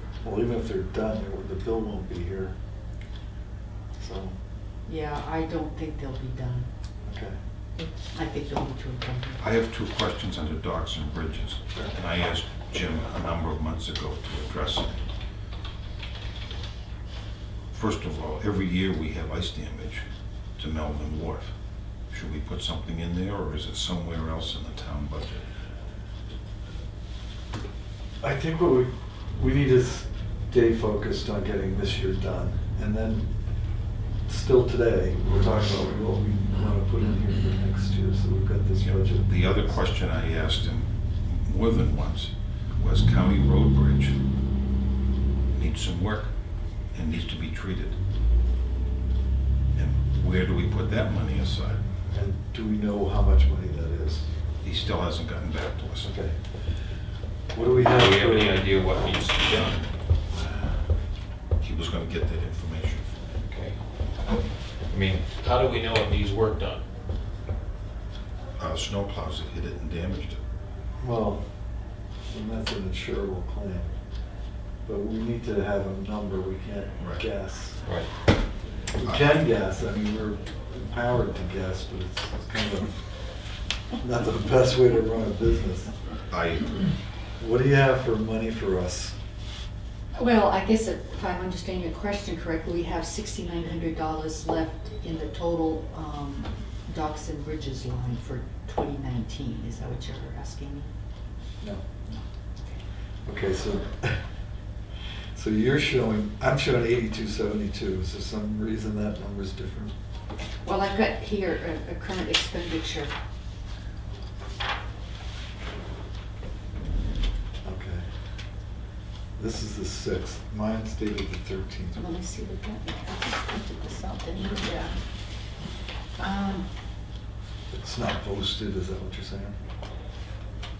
Well, even if they're done, it- the bill won't be here. So, Yeah, I don't think they'll be done. okay. I think they'll be too I have two questions under docks and bridges, and I asked Jim a number of months ago to address it. First of all, every year we have ice damage to Melvin Wharf. Should we put something in there, or is it somewhere else in the town budget? I think what we, we need to stay focused on getting this year done. And then, still today, we're talking about what we want to put in here for next year, so we've got this budget. The other question I asked him more than once was County Road Bridge needs some work and needs to be treated. And where do we put that money aside? And do we know how much money that is? He still hasn't gotten back to us. Okay. What do we Do have? we have for- any idea what needs to be done? uh, He was gonna get that information. Okay. I mean, how do we know it needs work done? Uh, snowplows have hit it and damaged it. Well, and that's an insurable claim. But we need to have a number, we Right. can't guess. Right. We can guess, I mean, we're empowered to guess, but it's it's kind of not the best way to run a business. I agree. What do you have for money for us? Well, I guess if if I'm understanding your question correctly, we have sixty-nine hundred dollars left in the total um, docks and bridges line for twenty nineteen. Is that what you're asking me? No. Okay, so, so you're showing, I'm showing eighty-two seventy-two, is there some reason that number's different? Well, I've got here a- a current expenditure. Okay. This is the sixth, mine's dated the thirteenth. Let me see what that, I just printed this out, didn't I? Yeah. Um, It's not posted, is that what you're saying?